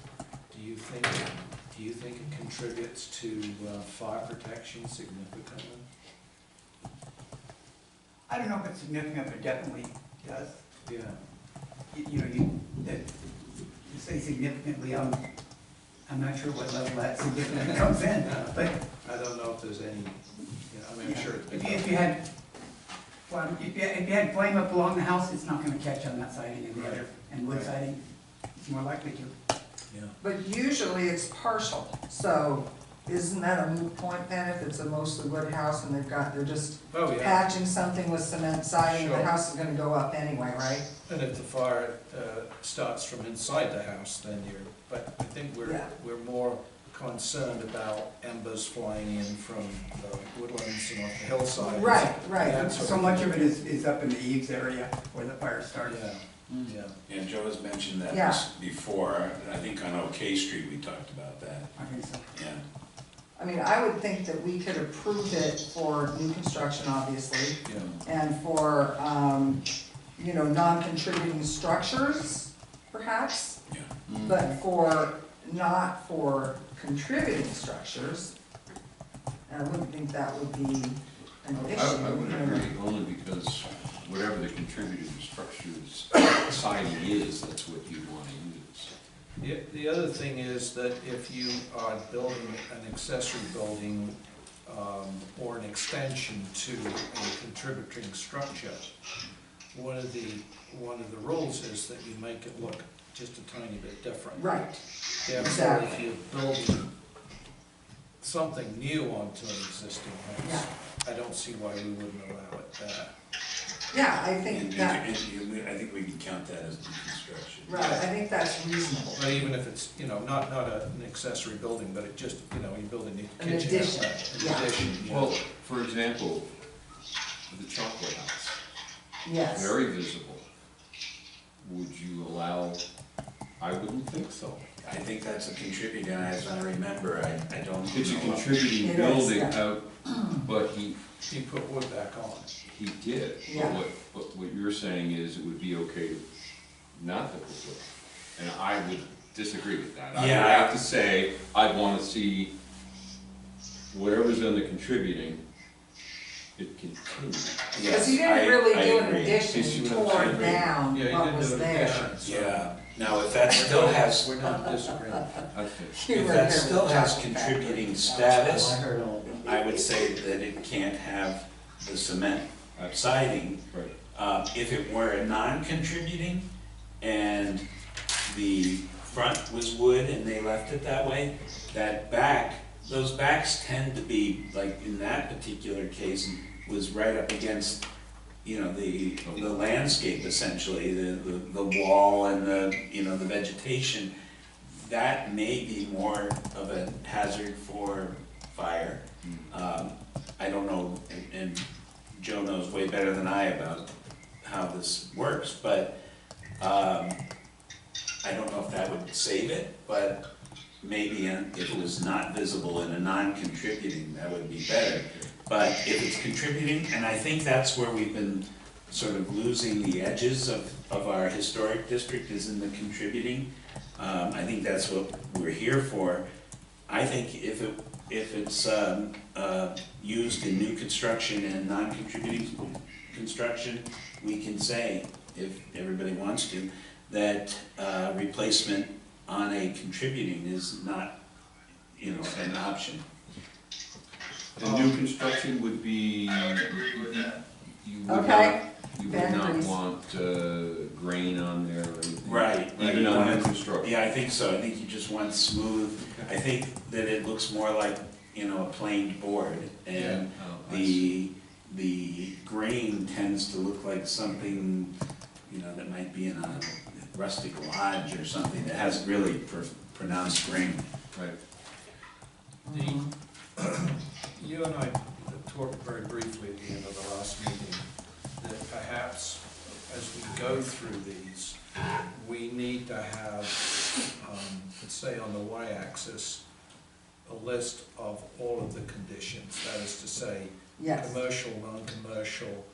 do you think, do you think it contributes to uh, fire protection significantly? I don't know if it's significant, but definitely does. Yeah, You you know, you, that, you say significantly, I'm, I'm not sure what level that significant comes in, but, I don't know if there's any, you know, I mean, I'm sure. it's- if you, if you had, well, if you, if you had flame up along the house, it's not gonna catch on that siding and the other, and wood Right. siding, it's more likely to. Yeah, But usually it's partial, so isn't that a moot point then if it's a mostly wood house and they've got, they're just oh, yeah, patching something with cement siding, the Sure. house is gonna go up anyway, right? and if the fire uh, starts from inside the house, then you're, but I think we're, Yeah. we're more concerned about embers flying in from the woodlands and off the hillside. Right, right. Yeah. That's So right. much of it is, is up in the eaves area where the fire started. Yeah, yeah. And Joe has mentioned that Yeah. this before, and I think on OK Street, we talked about that, I think so. yeah. I mean, I would think that we could approve it for new construction, obviously, Yeah, and for, um, you know, non-contributing structures, perhaps. Yeah. But for, not for contributing structures, I wouldn't think that would be an I- issue. I, I would you know. agree, only because whatever the contributing structures siding is, that's what you want to use. The- The other thing is that if you are building an accessory building um, or an extension to a contributing structure, one of the, one of the rules is that you make it look just a tiny bit different. Right, Therefore, if exactly. you're building something new onto an existing house, I don't see why we wouldn't allow it there. yeah, I And, think that, and, and we- I think we can count that as deconstruction. right, I think that's reasonable. But even if it's, you know, not, not a- an accessory building, but it just, you know, you're building a An kitchen. addition, outlet, an yeah. addition, yeah. Well, for example, the chocolate house, Yes, very visible. Would you allow, I wouldn't think so. I think that's a contributing, as I remember, I, I don't. It's a know. It is, contributing building yeah. out, but he, He put wood back on. he did. But Yeah. what, but what you're saying is it would be okay not to put wood. And I would disagree with that. I would Yeah. have to say, I'd wanna see whatever's in the contributing, it continue. because you Yes, I- didn't really I do an agree. addition, You see you what I'm tore saying? down what was there. Yeah, now if that still has, We're not disagreeing. That's it. You if were that here still with has that back. contributing status, heard all. I would say that it can't have the cement uh, siding Right. Uh, If it were a non-contributing and the front was wood and they left it that way, that back, those backs tend to be, like in that particular case, was right up against, you know, the, the landscape essentially, the, the, the wall and the, you know, the vegetation. That may be more of a hazard for fire. Um, I don't know, and- and Joe knows way better than I about how this works, but, um, I don't know if that would save it, but maybe in- if it was not visible and a non-contributing, that would be better. But if it's contributing, and I think that's where we've been sort of losing the edges of, of our historic district is in the contributing. Um, I think that's what we're here for. I think if it, if it's, um, uh, used in new construction and non-contributing construction, we can say, if everybody wants to, that, uh, replacement on a contributing is not, you know, an option. The new construction would be. I would agree with that. You would not, Okay. you would Ben not agrees. want uh, grain on there or anything. Right, right. Even on new construction. Yeah, I think so, I think you just want smooth, I think that it looks more like, you know, a planed board, and Oh, I see. the, the grain tends to look like something, you know, that might be in a rustic lodge or something that has really pr- pronounced grain. Right. You and I talked very briefly at the end of the last meeting, that perhaps as we go through these, we need to have, um, let's say on the y-axis, a list of all of the conditions, that is to say, Yes. commercial, non-commercial,